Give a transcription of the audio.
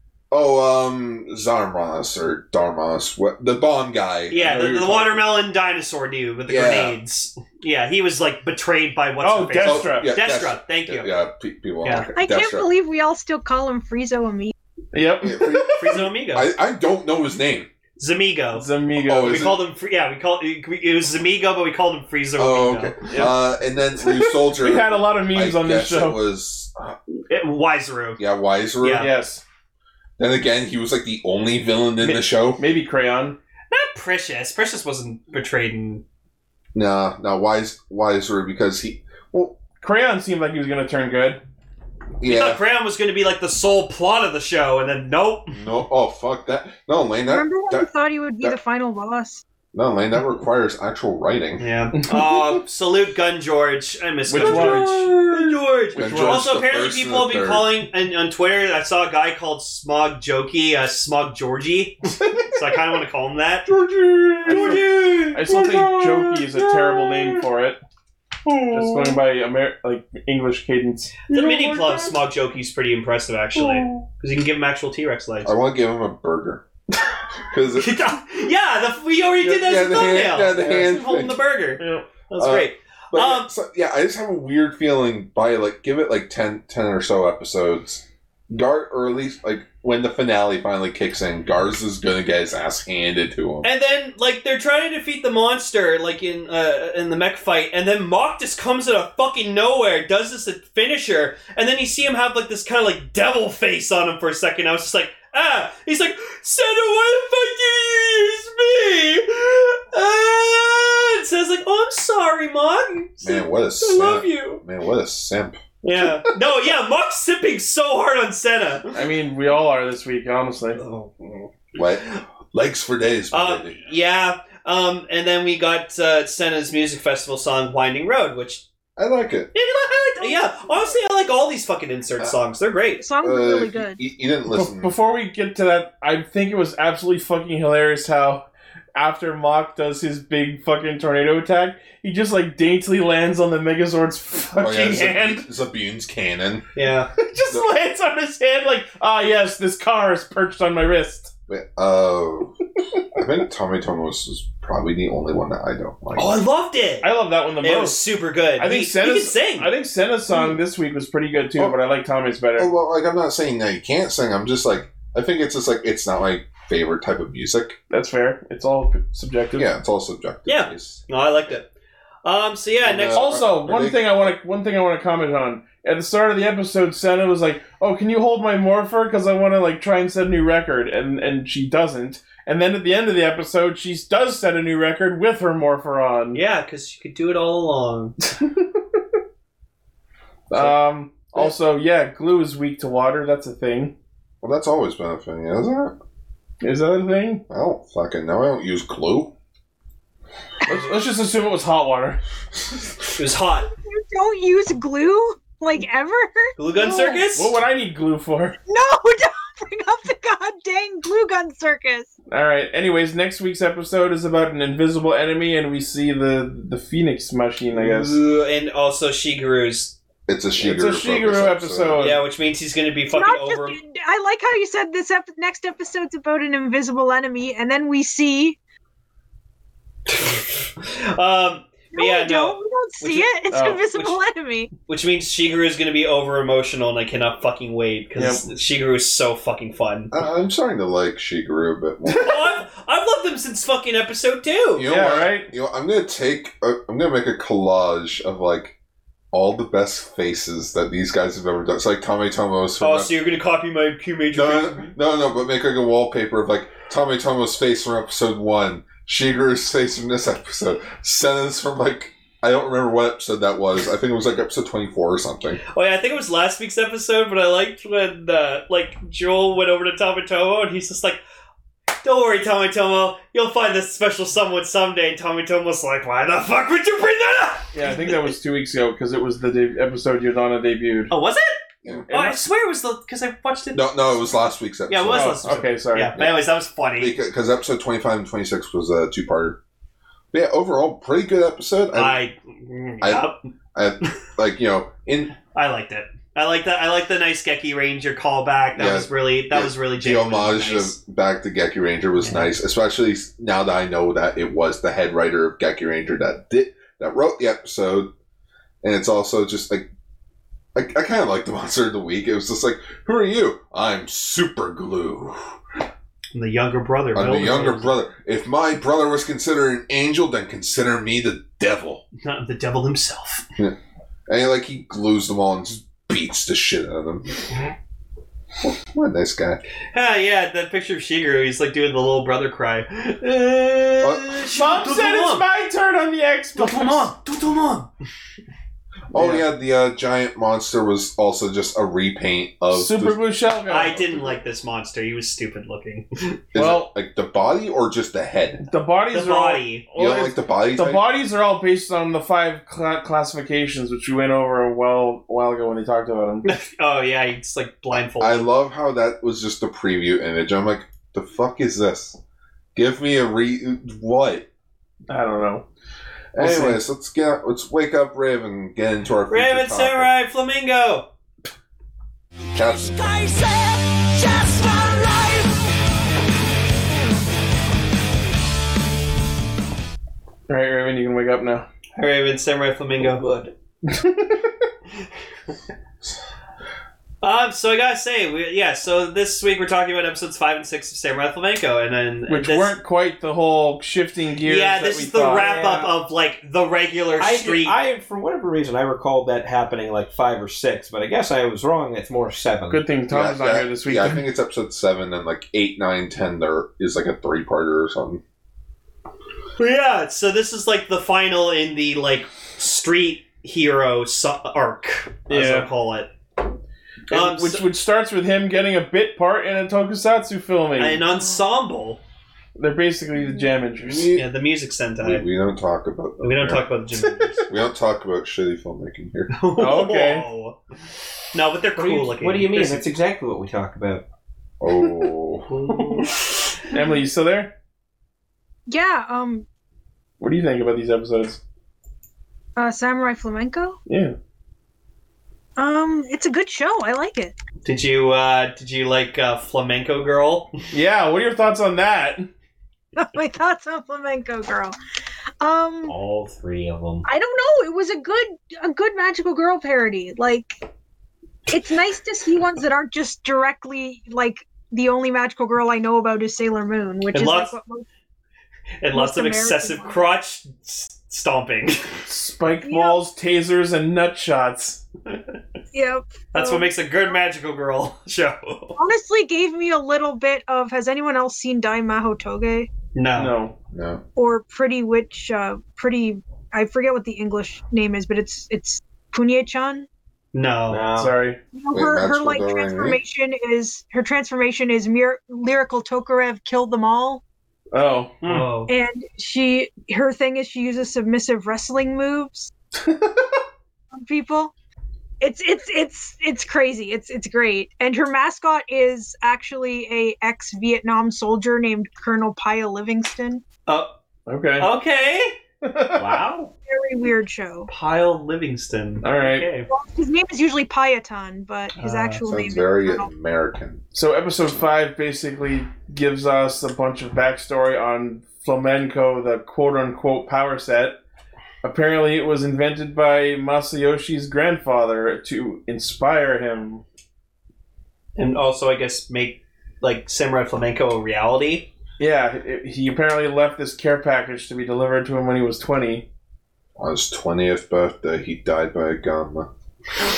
Oh, um, Zarmos or Darmos, what the bomb guy? I Yeah, know the, you're the talking- watermelon dinosaur dude with the Yeah. grenades. Yeah, he was like betrayed by what's Oh, his face. Death- Destra. yeah, Destra, Thank you. Yeah, yeah, pe- people. Yeah. Like, I can't Destra. believe we all still call him Friezo Amigo. Yep. Yeah, Fri- Frieza Amigo. I, I don't know his name. Zamigo. Zamigo. Oh, we is it- called him. Fr- Yeah, we called it was Zamigo, but we called him Frieza. Oh, Amigo. okay. Uh, and then New Soldier. We've had a lot of I memes on this guess it show. was uh, It, Wiseru. yeah, Wiseru. Yeah. Yes. Then again, he was like the only villain in Mi- the show. Maybe Crayon. Not Precious. Precious wasn't betrayed in. Nah, nah, Wise Wiseru because he. Well, Crayon seemed like he was going to turn good. I thought yeah. Graham was going to be like the sole plot of the show, and then nope. No, oh fuck that. No, Lane. That, Remember when we that thought he would be that- the final boss? no, Lane. That requires actual writing. Yeah. uh, salute Gun George. I miss Which Gun George. one? Gun George. Gun George is Also, the apparently, first and people have the been third. calling and on Twitter. I saw a guy called Smog Jokey, uh, Smog Georgie. so I kind of want to call him that. I still think Jokey is a terrible name for it. Just going by Amer- like English cadence. The mini club Smog Jokey's pretty impressive, actually, because you can give him actual T Rex legs. I want to give him a burger. Because yeah, the, we already did that Yeah, as a the hand- thumbnail. yeah, the Just hand holding the thing. burger. Yeah. That's Uh, great. But Um, yeah, so, yeah, I just have a weird feeling by like give it like 10, 10 or so episodes. Gar or at least like when the finale finally kicks in, Garza's gonna get his ass handed to him. And then, like, they're trying to defeat the monster, like in uh, in the mech fight, and then Mock just comes out of fucking nowhere, does this finisher, and then you see him have like this kind of like devil face on him for a second. I was just like, ah, he's like, Santa, why the fuck did you use me? Ah! And says like, oh, I'm sorry, Mock. He's like, Man, what a I love simp. you. Man, what a simp. Yeah. no, yeah, Mock's sipping so hard on Senna. I mean, we all are this week, honestly. Like legs for days. my Uh, lady. yeah. Um, and then we got uh, Senna's music festival song "Winding Road," which I like it. yeah, I like, yeah, honestly, I like all these fucking insert songs. They're The great. songs Uh, are really you- good. You, you didn't Be- listen. before we get to that, I think it was absolutely fucking hilarious how after Mock does his big fucking tornado attack, he just like daintily lands on the Megazord's fucking Oh, yeah, Zab- hand. Zabune's cannon. Yeah, just lands on his hand like, ah yes, this car is perched on my wrist. Wait, uh, I think Tommy Tomos is probably the only one that I don't like. oh, I loved it. I love that one the it was most. super good. I think he, Senna's- he can sing. I think Senna's song this week was pretty good too, Oh. but I like Tommy's better. Oh, well, like I'm not saying that you can't sing. I'm just like I think it's just like it's not my favorite type of music. That's fair. It's all subjective. Yeah, it's all subjective. Yeah. It's- no, I liked it. Um. So yeah, next. also, one thing I want to one thing I want to comment on at the start of the episode, Senna was like, "Oh, can you hold my morpher? Because I want to like try and set a new record," and and she doesn't. And then at the end of the episode, she does set a new record with her morpher on. Yeah, because she could do it all along. um. Also, yeah, glue is weak to water. That's a thing. Well, that's always been a thing, isn't it? Is that a thing? I don't fucking know. I don't use glue. Let's, let's just assume it was hot water. It was hot. You don't use glue? Like ever? Glue gun No. circus? What would I need glue for? No, don't bring up the goddamn glue gun circus. All right. Anyways, next week's episode is about an invisible enemy, and we see the the phoenix machine. I guess. Ooh, and also Shiguru's. It's a It's a Shigeru episode. episode. Yeah, which means he's going to be fucking Not just, over. I like how you said this ep- next episode's about an invisible enemy, and then we see. Um, but No, yeah, we no. don't. We don't Which see is- it. It's oh, an invisible enemy. Which means Shigeru is going to be over emotional, and I cannot fucking wait because Shigeru is so fucking fun. I, I'm starting to like Shigeru a bit more. oh, I've, I've loved him since fucking episode two. You know what? You know, I'm gonna take. i am I'm gonna make a collage of like all the best faces that these guys have ever done. It's like Tommy Tomo's. from Oh, Ep- so you're going to copy my Q major? no, face? no, no, no, but make like a wallpaper of like Tommy Tomo's face from episode one, Shigeru's face from this episode, Senna's from like I don't remember what episode that was. I think it was like episode 24 or something. Oh yeah, I think it was last week's episode, but I liked when uh, like Joel went over to Tomatomo and he's just like, "Don't worry, Tomatomo, you'll find this special someone someday." And Tomatomo's like, "Why the fuck would you bring that up?" Yeah, I think that was two weeks ago because it was the de- episode Yodana debuted. Oh, was it? Yeah. Oh, I swear it was the because I watched it. No, no, it was last week's episode. Yeah, it was last week's Oh, Okay, sorry. Yeah, but anyways, that was funny. because episode 25 and 26 was a two-parter. But yeah, overall, pretty good episode. I, I, Yup. I like you know in I liked it. I like that. I like the nice Geki Ranger callback. That Yeah. was really that was really the genuine. homage Nice. of back to Geki Ranger was nice, especially now that I know that it was the head writer of Geki Ranger that did that wrote the episode, and it's also just like. I, I kind of like the monster of the week. It was just like, "Who are you? I'm Super Glue. I'm the younger brother. I'm the Bill. younger brother. If my brother was considered an angel, then consider me the devil." Not the devil himself. And like he glues them all and just beats the shit out of them. What a nice guy. Ah, yeah, that picture of Shigeru. He's like doing the little brother cry. Eh, Mom said it's my turn on the Xbox. Oh yeah, the uh, giant monster was also just a repaint of Super the, Blue Shell I Guy. didn't like this monster. He was stupid looking. is Well- it, like the body or just the head. The bodies The are all- body. You Well, don't like the body. the type? bodies are all based on the five cla classifications, which we went over a while while ago when they talked about them. Oh yeah, he's like blindfolded. I love how that was just a preview image. I'm like, the fuck is this? Give me a re what? I don't know. We'll see. Anyways, let's get let's wake up Raven and get into our future Raven topic. Samurai Flamingo. Cats- Just my life. All right, Raven, you can wake up now. Raven Samurai Flamingo. Oh, Good. um. So I gotta say, we, yeah. So this week we're talking about episodes five and six of Samurai Flamenco, and then and Which this, weren't quite the whole shifting gears. Yeah, that this we is the thought. wrap up Yeah. of like the regular I, street. I, for whatever reason, I recall that happening like five or six, but I guess I was wrong. It's more seven. Good thing Yeah, Tom's not that- here this week. yeah, I think it's episode seven and like eight, nine, ten. There is like a three parter or something. But yeah, so this is like the final in the like street hero su- arc, as Yeah. I'll call it. And- Um, which so- which starts with him getting a bit part in a tokusatsu filming. an ensemble. They're basically the jam injuries. Yeah, the music We, sentai. we don't talk about. them We don't here. talk about the Jim. We don't talk about shitty filmmaking here. Okay. Whoa. No, but they're What do, cool you, looking. what do you mean? They're- That's exactly what we talk about. Oh, Emily, you still there? Yeah, um, What do you think about these episodes? uh, Samurai Flamenco. Yeah. Um, it's a good show. I like it. Did you uh did you like uh, flamenco girl? Yeah, what are your thoughts on that? My thoughts on Flamenco Girl. Um, All three of them. I don't know. It was a good a good magical girl parody. Like it's nice to see ones that aren't just directly like the only magical girl I know about is Sailor Moon, which And is lots- like what most And lots Most of American excessive one. crotch s- stomping. Spike balls, tasers, and nut shots. Yep. That's Oh. what makes a good magical girl show. Honestly, gave me a little bit of. Has anyone else seen Dai Maho Toge No. No. No. or Pretty Witch? Uh, pretty. I forget what the English name is, but it's it's Punye Chan. No. Sorry. Wait, her her Maxwell like Doran, right? transformation is her transformation is Mir- lyrical Tokarev killed them all. Oh. Oh. and she her thing is she uses submissive wrestling moves on people it's it's it's it's crazy it's it's great and her mascot is actually a ex-vietnam soldier named colonel pia livingston Oh. Okay. Okay. wow. very weird show Pile Livingston. All right. Okay. his name is usually Piaton, but his Ah, actual name Sounds is very Colonel. American. So episode five basically gives us a bunch of backstory on flamenco, the quote-unquote power set. Apparently, it was invented by Masayoshi's grandfather to inspire him. And also, I guess, make like samurai flamenco a reality. Yeah, it- he apparently left this care package to be delivered to him when he was twenty. On his twentieth birthday, he died by a gunman.